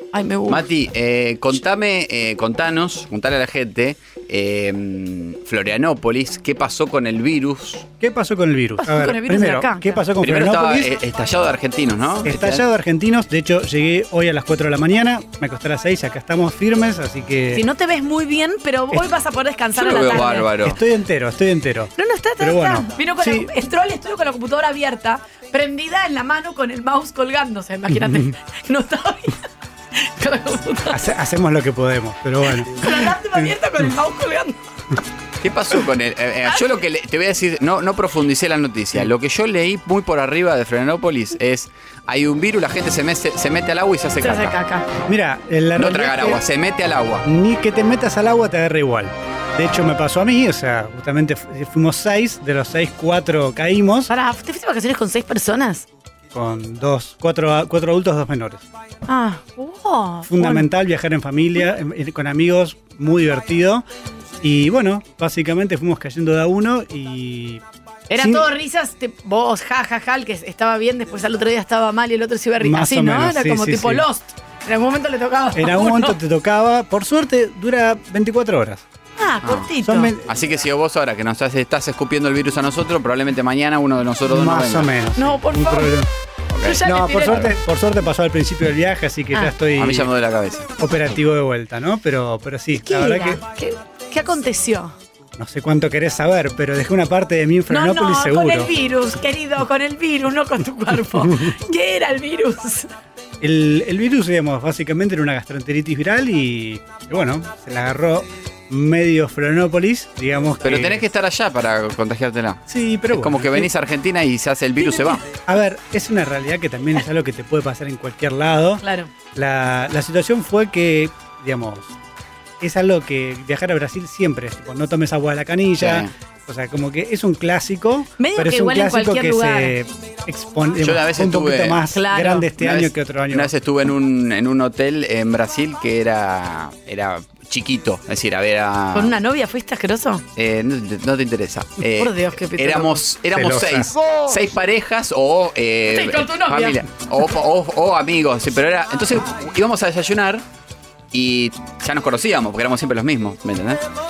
Ay, me gusta. Mati, eh, contame, eh, contanos, contale a la gente, eh, Florianópolis, ¿qué pasó con el virus? ¿Qué pasó con el virus? pasó con el virus primero, de acá? ¿qué pasó con Primero estaba Florianópolis? eh, estallado de argentinos, eh, ¿no? Este, Estallado de argentinos, de hecho llegué hoy a las 4 de la mañana, me acosté a las 6, acá estamos firmes, así que Si no te ves muy bien, pero hoy vas a poder Yo descansar lo a la veo tarde. bárbaro. estoy entero, estoy entero. No, no, está, está, Pero está. bueno, Vino con sí. la, entró al estudio con la computadora abierta, prendida en la mano con el mouse colgándose, imagínate. no estaba bien. con la computadora. Hace- hacemos lo que podemos, pero bueno. Con la laptop abierta con el mouse colgando. ¿Qué pasó con él? Eh, eh, yo lo que le- te voy a decir, no, no profundicé la noticia. Lo que yo leí muy por arriba de Florianópolis es: hay un virus, la gente se, mece- se mete al agua y se hace Se hace caca. caca. Mira, en la No realidad tragar es que agua, se mete al agua. Ni que te metas al agua te agarra igual. De hecho me pasó a mí, o sea, justamente fu- eh, fuimos 6, de los 6, 4 caímos, Pará, ¿te fuiste de vacaciones con seis personas? con dos, cuatro, cuatro adultos, dos menores. Ah, wow. Fundamental viajar en familia, en- en- con amigos, muy divertido. Y bueno, básicamente fuimos cayendo de a uno y... Bueno, era sin- todo risas, te- vos, ja, ja, ja, el que estaba bien, después al otro día estaba mal y el otro se iba a reír. Más Así, o ¿no? menos, era sí, como sí, tipo sí. Lost. En algún momento le tocaba. En a algún uno. momento te tocaba, por suerte dura 24 horas. Ah, cortito. Son ve- Así que si vos ahora que nos estás, estás escupiendo el virus a nosotros, probablemente mañana uno de nosotros dos no más venga. o menos. No, por Un favor. problema. Yo ya le No, tiré por suerte, por suerte pasó al principio del viaje, así que Ah. ya estoy A mí ya me duele la cabeza. operativo de vuelta, ¿no? Pero, pero sí, ¿Qué la verdad que era? ¿Qué, qué aconteció? No sé cuánto querés saber, pero dejé una parte de mí en No, Florianópolis no, con el seguro. virus, querido, con el virus, no con tu cuerpo. ¿Qué era el virus? El, el virus, digamos, básicamente era una gastroenteritis viral y, y bueno, se la agarró medio Florianópolis, digamos Pero que... tenés que estar allá para contagiártela. Sí, pero Es como bueno. que venís a Argentina y se hace el virus, se va. A ver, es una realidad que también es algo que te puede pasar en cualquier lado. Claro. La, la situación fue que, digamos, es algo que viajar a Brasil siempre es, tipo, no tomes agua de la canilla. Sí. O sea, como que es un clásico, Medio pero que es un igual en clásico cualquier que lugar. se expone Yo una vez un poquito estuve- más Claro. grande este Una año vez- que otro año. Una vez estuve en un, en un hotel en Brasil que era, era chiquito. Es decir, había. ¿Con una novia fuiste asqueroso? Eh, no, no te interesa. Eh, Por Dios, qué pito Éramos, éramos Celosa. seis. Seis parejas o eh, Sí, con tu novia. Ah. familia. O, o- o amigos. sí, pero era. Entonces íbamos a desayunar y ya nos conocíamos porque éramos siempre los mismos. ¿Me entendés?